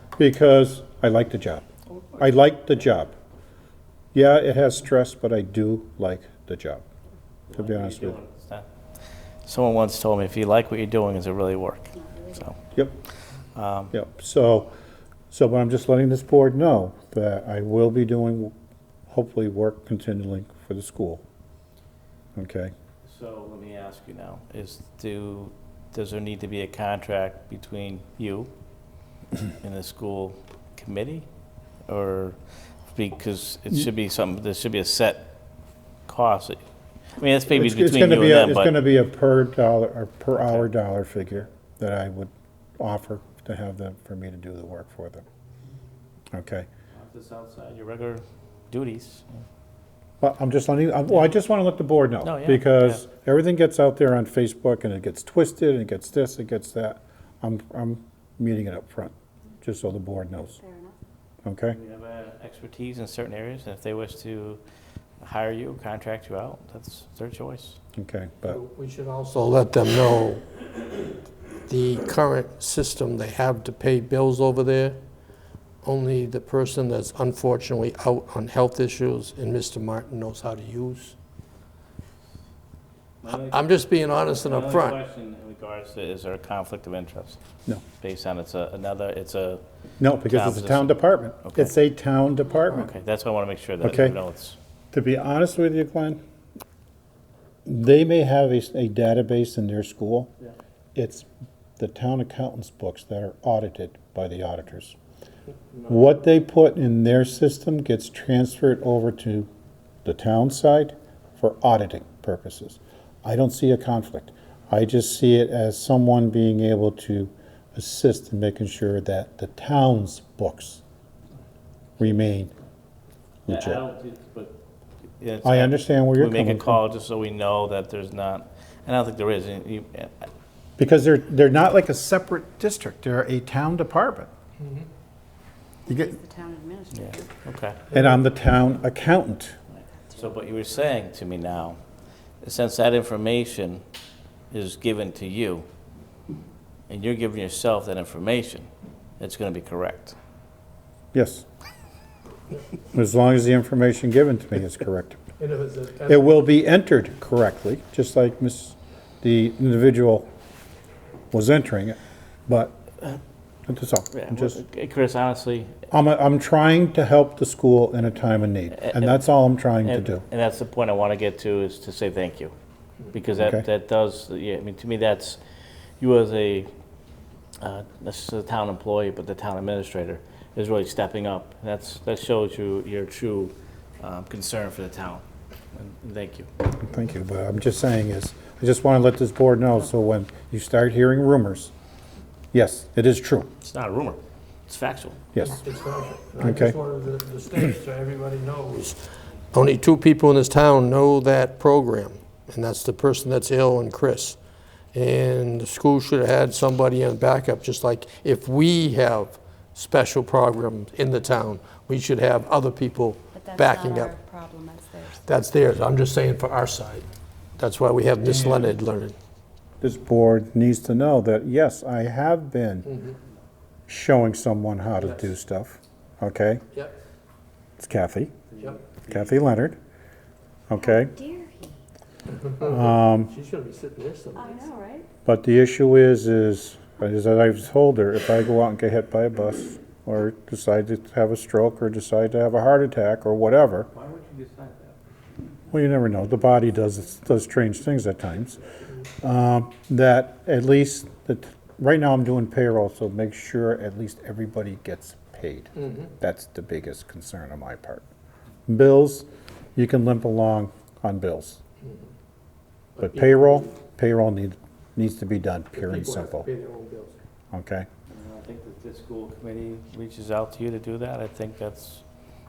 because I like the job. I like the job. Yeah, it has stress, but I do like the job, to be honest with you. Someone once told me, if you like what you're doing, is it really work? So, Yep, um, yep. So, so, but I'm just letting this board know that I will be doing, hopefully, work continually for the school. Okay? so let me ask you now, is do, does there need to be a contract between you and the school committee? Or, because it should be some, there should be a set cost. that- I mean, it's maybe It's- it's between gonna you be a- and them, It's gonna but, be a per dollar, or per hour dollar figure that I would offer to have them, for me to do the work for them. Okay? it's outside your regular duties. Well, I'm just letting, you- I'm- well, I just want to let the board No, know, yeah, because everything gets out there on Facebook, and it gets twisted, and it gets this, it gets that. I'm, I'm meeting it up front, just so the board knows, Fair enough. okay? You have uh, expertise in certain areas, and if they wish to hire you, contract you out, that's their choice. Okay, but, We should also let them know the current system they have to pay bills over there. Only the person that's unfortunately out on health issues and Mr. Martin knows how to use. I'm just being honest and My upfront. only question in regards to, is there a conflict of interest? No. Based on it's a, another, it's a, no, because it's a town Town position. department. Okay. It's a town department. okay, that's why I want to make sure that, Okay. you know, it's, To be honest with you, Glenn, they may have a, s- a database in their school. It's the town accountant's books that are audited by the auditors. What they put in their system gets transferred over to the town side for auditing purposes. I don't see a conflict. I just see it as someone being able to assist in making sure that the town's books remain I legit. don't, but. it's- I understand where you're We make coming a from. call just so we know that there's not, and I don't think there is, and you, Because they're, they're not like a separate district, they're a town department. Mm-hmm. You get, The town administrator. okay. and I'm the town accountant. So, but you were saying to me now, since that information is given to you, and you're giving yourself that information, it's gonna be correct. Yes. As long as the information given to me is correct. And if it's a- It will be entered correctly, just like Miss, the individual was entering it, but that's all. I'm just, Chris, honestly, I'm, a- I'm trying to help the school in a time of need, and that's all I'm trying to and, do. and that's the point I wanna get to, is to say thank you. Because Okay. that, that does, yeah, I mean, to me, that's, you as a, uh, this is a town employee, but the town administrator is really stepping up. That's, that shows you your true, um, concern for the town, and thank you. Thank you, but I'm just saying is, I just want to let this board know, so when you start hearing rumors, yes, it is true, It's not a rumor. It's factual. yes. it's not- I Okay. just wanted to- to state so everybody knows. Only two people in this town know that program, and that's the person that's ill and Chris. And the school should have had somebody in backup, just like if we have special programs in the town, we should have other people But that's backing not up. our problem, that's theirs. That's theirs, I'm just saying for our side. That's why we have Miss Leonard learning. This board needs to know that, yes, I have been showing someone how to do stuff, okay? Yep, It's Kathy, yep, Kathy Leonard, okay? Dear he. she's gonna be sitting there someday. I know, right? But the issue is, is, is that I've told her, if I go out and get hit by a bus, or decide to have a stroke, or decide to have a heart attack, or whatever. Why would you decide that? Well, you never know, the body does, does strange things at times. Um, That at least, that, right now I'm doing payroll, so make sure at least everybody gets paid. Mm-hmm. That's the biggest concern on my part. Bills, you can limp along on bills. Mm-hmm. But payroll, payroll need, needs to be done, pure and People have to simple, pay their own bills. okay? I think that the school committee reaches out to you to do that. I think that's,